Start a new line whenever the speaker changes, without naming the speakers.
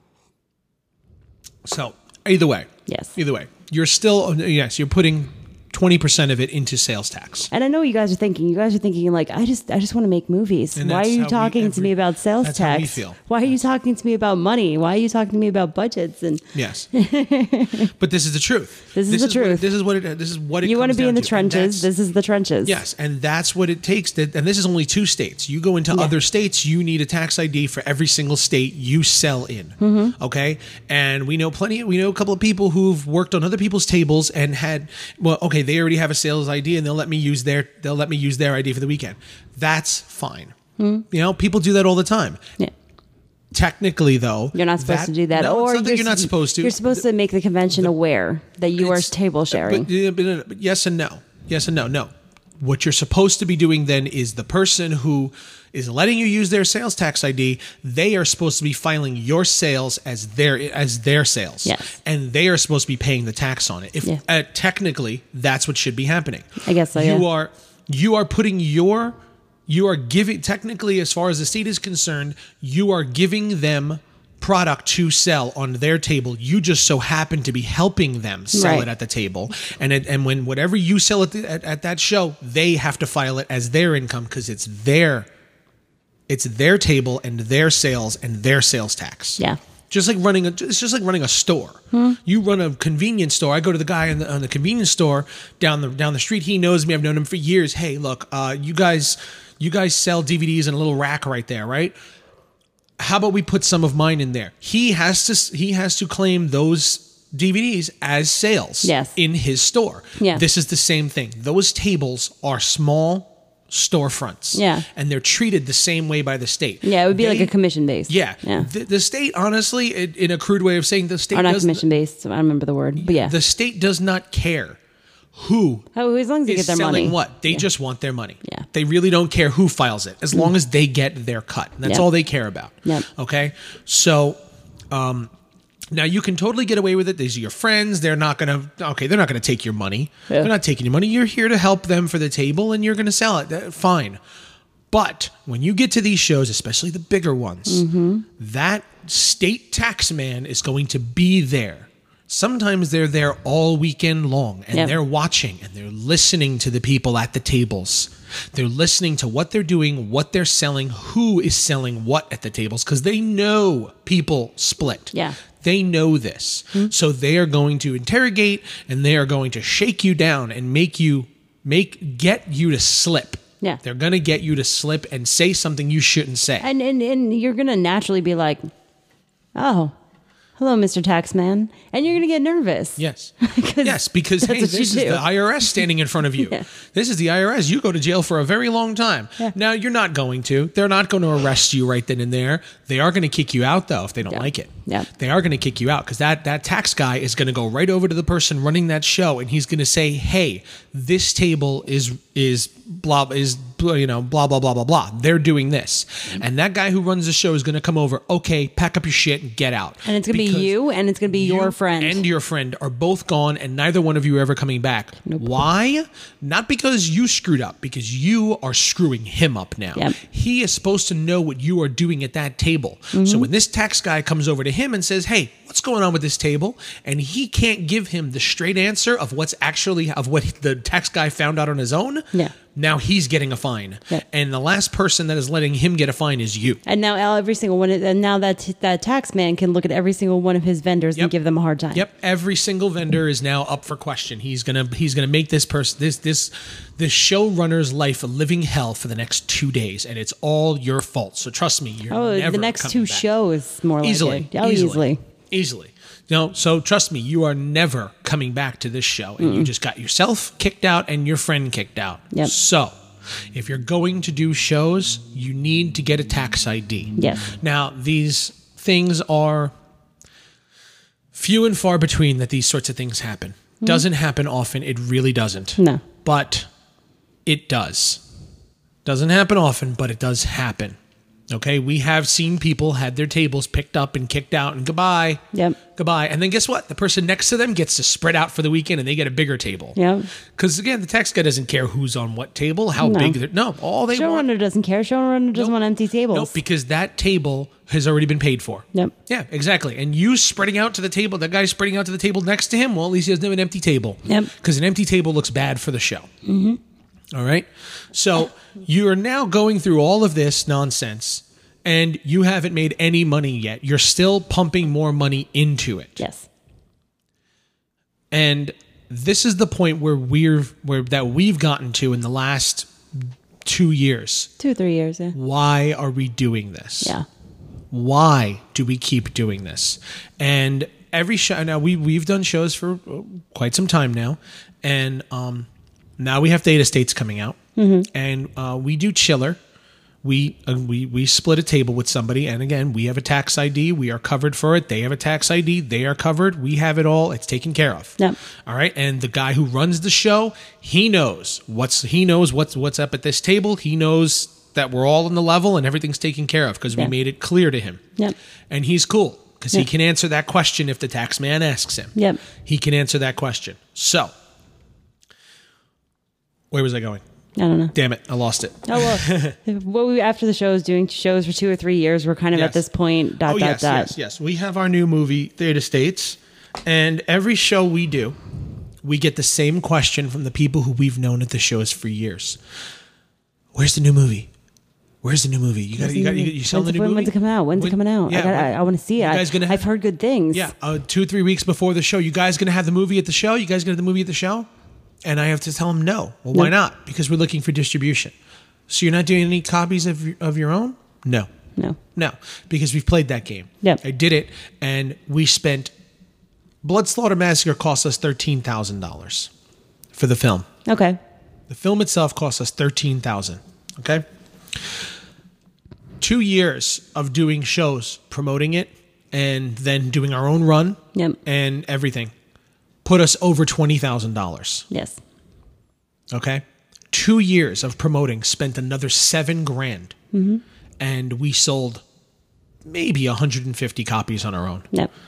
so either way,
Yes.
either way, you're still yes, you're putting twenty percent of it into sales tax.
And I know what you guys are thinking. You guys are thinking like, I just, I just want to make movies.
And
Why are
that's how
you
we-
talking to
every-
me about sales
that's how
tax?
we feel.
Why are you talking to me about money? Why are you talking to me about budgets? And
Yes, but this is the truth.
This is the
what-
truth.
this is what it. This is what it.
you want to
comes
be
down
in the
to. And
trenches.
that's-
This is the trenches.
yes, and that's what it takes. That, and this is only two states. You go into other states, you need a tax ID for every single state you sell in.
Mm-hmm.
Okay, and we know plenty. We know a couple of people who've worked on other people's tables and had. Well, okay, they already have a sales ID, and they'll let me use their. They'll let me use their ID for the weekend. That's fine.
Hmm.
You know, people do that all the time.
Yeah.
Technically, though,
You're not supposed
that-
to do that.
No,
or
it's not that
you're,
you're not
s-
supposed to.
You're supposed to make the convention aware that you are
It's-
table sharing.
But, yeah, but- but yes and no. Yes and no. No. what you're supposed to be doing then is the person who is letting you use their sales tax ID, they are supposed to be filing your sales as their as their sales.
Yes.
And they are supposed to be paying the tax on it. If
Yeah.
uh, technically that's what should be happening.
I guess so,
You
yeah.
are you are putting your you are giving technically as far as the state is concerned, you are giving them product to sell on their table. You just so happen to be helping them sell
Right.
it at the table. And it, and when whatever you sell at, the, at at that show, they have to file it as their income cuz it's their it's their table and their sales and their sales tax.
Yeah. Hmm.
Just like running a, it's just like running a store. You run a convenience store. I go to the guy in the, on the convenience store down the down the street. He knows me. I've known him for years. Hey, look, uh, you guys, you guys sell DVDs in a little rack right there, right? How about we put some of mine in there? He has to s- he has to claim those DVDs as sales
Yes.
in his store.
Yeah.
This is the same thing. Those tables are small storefronts.
Yeah.
And they're treated the same way by the state.
Yeah, it would be like
They-
a commission based.
yeah.
Yeah.
The, the state, honestly, it, in a crude way of saying, the state
or not
does
commission based. I don't remember the word. But yeah.
the state does not care who
oh, as long as they
is
get their
selling
money.
what. They just want their money.
Yeah.
They really don't care who files it, as long as they get their cut. That's
Yep.
all they care about.
Yep.
Okay. So, um, now you can totally get away with it. These are your friends. They're not gonna okay. They're not gonna take your money.
Yeah.
They're not taking your money. You're here to help them for the table, and you're gonna sell it. That- Fine. But when you get to these shows, especially the bigger ones,
Mm-hmm.
that state tax man is going to be there. Sometimes they're there all weekend long and
Yeah.
they're watching and they're listening to the people at the tables. They're listening to what they're doing, what they're selling, who is selling what at the tables because they know people split.
Yeah. Hmm.
They know this. So they are going to interrogate and they are going to shake you down and make you make get you to slip.
Yeah.
They're going to get you to slip and say something you shouldn't say.
And, and and you're gonna naturally be like, oh, hello, Mr. Taxman, and you're gonna get nervous.
yes.
'Cause
Yes, because hey,
that's what
this
you
is
do.
the IRS standing in front of you.
Yeah.
This is the IRS. You go to jail for a very long time. Now you're not going to. They're not going to arrest you right then and there. They are going to kick you out though if they don't like it.
Yeah.
They are going to kick you out because that that tax guy is going to go right over to the person running that show and he's going to say, "Hey, this table is is blah is you know blah blah blah blah blah. They're doing this." And that guy who runs the show is going to come over. Okay, pack up your shit and get out.
and it's gonna
Because-
be you, and it's gonna be
you
your friend.
and your friend are both gone and neither one of you are ever coming back why not because you screwed up because you are screwing him up now
Yep.
he is supposed to know what you are doing at that table
Mm-hmm.
so when this tax guy comes over to him and says hey what's going on with this table and he can't give him the straight answer of what's actually of what the tax guy found out on his own
Yeah.
now he's getting a fine
Yep.
and the last person that is letting him get a fine is you
And now Al, every single one, and now that that tax man can look at every single one of his vendors
Yep.
and give them a hard time.
Yep, every single vendor is now up for question. He's gonna he's gonna make this person this this this showrunner's life a living hell for the next two days, and it's all your fault. So trust me, you're
Oh,
never
the next
coming
two
back.
shows more
easily,
like it. Oh, easily.
easily. No, so trust me, you are never coming back to this show, and you just got yourself kicked out and your friend kicked out.
Yep.
So, if you're going to do shows, you need to get a tax ID.
Yes.
Now these things are few and far between that these sorts of things happen. Doesn't happen often. It really doesn't.
Mm-hmm. No.
But it does. Doesn't happen often, but it does happen. Okay, we have seen people had their tables picked up and kicked out and goodbye.
Yep.
Goodbye. And then guess what? The person next to them gets to spread out for the weekend and they get a bigger table.
Yep.
Because again, the tax guy doesn't care who's on what table, how
No.
big they're. No, all they want.
Showrunner doesn't care. Showrunner just
Nope.
want empty tables.
Nope, because that table has already been paid for.
Yep.
Yeah, exactly. And you spreading out to the table, that guy spreading out to the table next to him, well, at least he doesn't have an empty table.
Yep.
Because an empty table looks bad for the show. Mm-hmm. right. So you are now going through all of this nonsense and you haven't made any money yet. You're still pumping more money into it.
Yes.
And this is the point where we're where that we've gotten to in the last two years.
Two, three years. Yeah.
Why are we doing this?
Yeah.
why do we keep doing this and every show now we we've done shows for uh, quite some time now and um now we have data states coming out and uh, we do chiller we uh, we we split a table with somebody, and again, we have a tax ID. We are covered for it. They have a tax ID. They are covered. We have it all. It's taken care of.
Yep.
All right. And the guy who runs the show, he knows what's he knows what's what's up at this table. He knows that we're all on the level and everything's taken care of because we
Yeah.
made it clear to him.
Yep.
And he's cool because he
Yeah.
can answer that question if the tax man asks him.
Yep.
He can answer that question. So, where was I going?
I don't know.
Damn it, I lost it.
Oh well, what we after the show is doing shows for two or three years. We're kind of
Yes.
at this point. Dot
oh,
dot
yes,
dot.
yes, yes. We have our new movie, Theater States, and every show we do, we get the same question from the people who we've known at the shows for years. Where's the new movie? Where's the new movie? You got you got you, you selling
when's,
the new
when-
movie?
when's it coming out? When's
When-
it coming out?
Yeah,
I, got, I,
when-
want to see it.
You
I-
guys gonna have-
I've heard good things.
Yeah, uh, two three weeks before the show, you guys gonna have the movie at the show? You guys gonna have the movie at the show? And I have to tell them no. Well, why
No.
not? Because we're looking for distribution. So you're not doing any copies of y- of your own? No,
No.
no, because we've played that game.
Yep.
I did it, and we spent. Blood Slaughter Massacre cost us thirteen thousand dollars for the film.
Okay.
The film itself cost us thirteen thousand. Okay. Two years of doing shows, promoting it, and then doing our own run
Yep.
and everything put us over twenty thousand dollars.
Yes.
Okay. Two years of promoting spent another seven grand,
Mm-hmm.
and we sold maybe 150 copies on our own.
Yep.